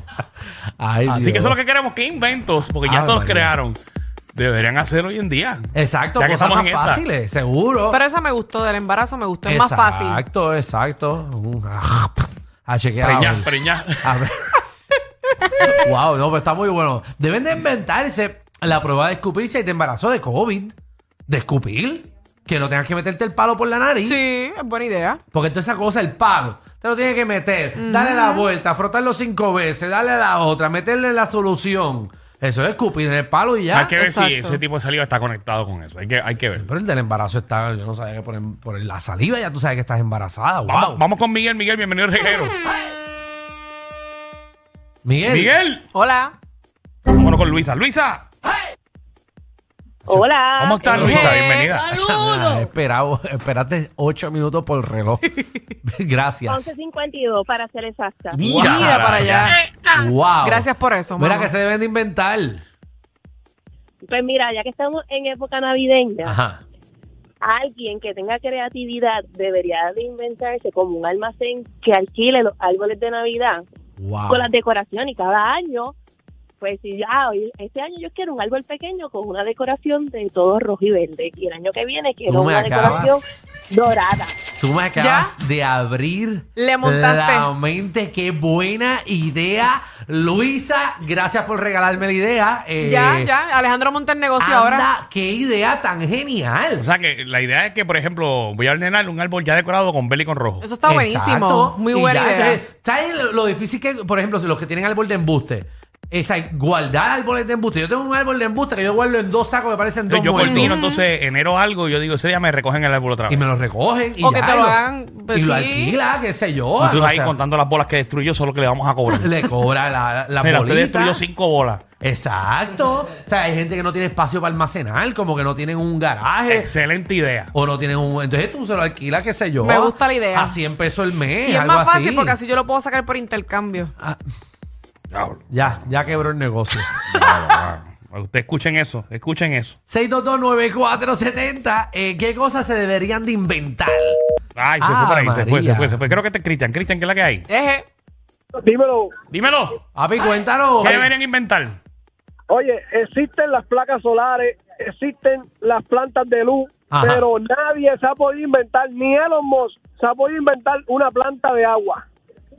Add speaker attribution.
Speaker 1: Ay,
Speaker 2: Así
Speaker 1: Dios.
Speaker 2: que eso es lo que queremos, que inventos, porque ya
Speaker 1: Ave
Speaker 2: todos los
Speaker 1: María.
Speaker 2: crearon. Deberían hacer hoy en día.
Speaker 1: Exacto,
Speaker 2: Ya que
Speaker 1: cosas
Speaker 2: estamos
Speaker 1: más
Speaker 2: en esta.
Speaker 1: fáciles, seguro.
Speaker 3: Pero esa me gustó, del embarazo me gustó, es más
Speaker 1: exacto,
Speaker 3: fácil.
Speaker 1: Exacto, exacto. Un- ah, A chequear. a
Speaker 2: Preñar,
Speaker 1: ver.
Speaker 2: preñar.
Speaker 1: A ver. wow, no, pero está muy bueno. Deben de inventarse la prueba de escupirse y te embarazó de COVID. De escupir. Que no tengas que meterte el palo por la nariz.
Speaker 3: Sí, es buena idea.
Speaker 1: Porque toda esa cosa, el palo, te lo tienes que meter, dale la vuelta, frotarlo cinco veces, dale la otra, meterle la solución. Eso es escupir en el palo y
Speaker 2: Hay
Speaker 1: ya.
Speaker 2: que ver si
Speaker 3: exacto.
Speaker 2: ese tipo de saliva está conectado con eso. Hay que, hay que ver.
Speaker 1: Pero el del embarazo está, yo no sabía que por, em- por la saliva ya tú sabes que estás embarazada. Wow.
Speaker 2: Vamos, vamos con Miguel, Miguel, bienvenido al reguero.
Speaker 1: Miguel.
Speaker 2: Miguel,
Speaker 3: Hola.
Speaker 2: vámonos con Luisa. Luisa,
Speaker 4: Hola.
Speaker 2: ¿cómo estás, Luisa?
Speaker 3: Eh,
Speaker 2: Bienvenida.
Speaker 1: Ah, esperado, espérate ocho minutos por reloj. Gracias.
Speaker 4: 11.52 para ser exacta.
Speaker 3: Mira para allá.
Speaker 2: Eh,
Speaker 1: Wow.
Speaker 3: Gracias por eso,
Speaker 1: Mira
Speaker 3: mamá.
Speaker 1: que se deben de inventar.
Speaker 4: Pues mira, ya que estamos en época navideña,
Speaker 1: Ajá.
Speaker 4: alguien que tenga creatividad debería de inventarse como un almacén que alquile los árboles de Navidad
Speaker 1: Wow.
Speaker 4: con las decoraciones y cada año, pues si ya hoy- este año yo quiero un árbol pequeño con una decoración de todo rojo y verde y el año que viene quiero
Speaker 1: Tú me
Speaker 4: una decoración
Speaker 1: acabas.
Speaker 4: dorada.
Speaker 1: Tú me acabas de abrir
Speaker 3: Le montaste.
Speaker 1: la mente. Qué buena idea. Luisa, gracias por regalarme la idea. Eh,
Speaker 3: Ya, ya, Alejandro monta el negocio
Speaker 1: anda,
Speaker 3: ahora.
Speaker 1: qué idea tan genial.
Speaker 2: O sea que la idea es que, por ejemplo, voy a ordenar un árbol ya decorado con verde y con rojo.
Speaker 3: Eso está buenísimo.
Speaker 1: Exacto.
Speaker 3: Muy
Speaker 1: Y
Speaker 3: buena
Speaker 1: ya,
Speaker 3: idea.
Speaker 1: entonces, ¿Sabes lo, lo difícil que, por ejemplo, los que tienen árbol de embuste? Esa, guardar árboles de embuste. Yo tengo un árbol de embuste que yo guardo en dos sacos que parecen dos
Speaker 2: Entonces, yo
Speaker 1: muertos.
Speaker 2: coordino, entonces enero algo y yo digo, ese día me recogen el árbol otra
Speaker 1: Y
Speaker 2: vez.
Speaker 1: me lo recogen. Y
Speaker 3: O que
Speaker 1: ya,
Speaker 3: te
Speaker 1: y
Speaker 3: lo hagan, pues,
Speaker 1: Y lo
Speaker 3: sí.
Speaker 1: alquila, qué sé yo.
Speaker 2: Y tú
Speaker 1: o
Speaker 2: ahí
Speaker 1: sea,
Speaker 2: contando las bolas que destruyó, solo que le vamos a cobrar.
Speaker 1: Le cobra la, la
Speaker 2: Mira, usted
Speaker 1: bolita.
Speaker 2: destruyó cinco bolas.
Speaker 1: Exacto. O sea, hay gente que no tiene espacio para almacenar, como que no tienen un garaje.
Speaker 2: Excelente idea.
Speaker 1: o no tienen un. Entonces tú se lo alquilas, qué sé yo.
Speaker 3: Me gusta la idea.
Speaker 1: A 100 pesos el mes.
Speaker 3: Y es
Speaker 1: algo
Speaker 3: más fácil
Speaker 1: así.
Speaker 3: porque así yo lo puedo sacar por intercambio.
Speaker 1: Ya, ya quebró el negocio.
Speaker 2: Ustedes escuchen eso, escuchen eso.
Speaker 1: 6229470. eh, ¿Qué cosas se deberían de inventar?
Speaker 2: Ay, se
Speaker 1: Ah,
Speaker 2: fue por ahí, se fue, se
Speaker 1: María.
Speaker 2: fue, se fue. Creo que este es Cristian. Cristian, ¿qué es la que hay?
Speaker 3: Eje.
Speaker 5: Dímelo.
Speaker 2: Dímelo.
Speaker 1: Papi, cuéntanos.
Speaker 2: ¿Qué deberían inventar?
Speaker 5: Oye, existen las placas solares, existen las plantas de luz,
Speaker 1: Ajá.
Speaker 5: pero nadie se ha podido inventar, ni Elon Musk se ha podido inventar una planta de agua.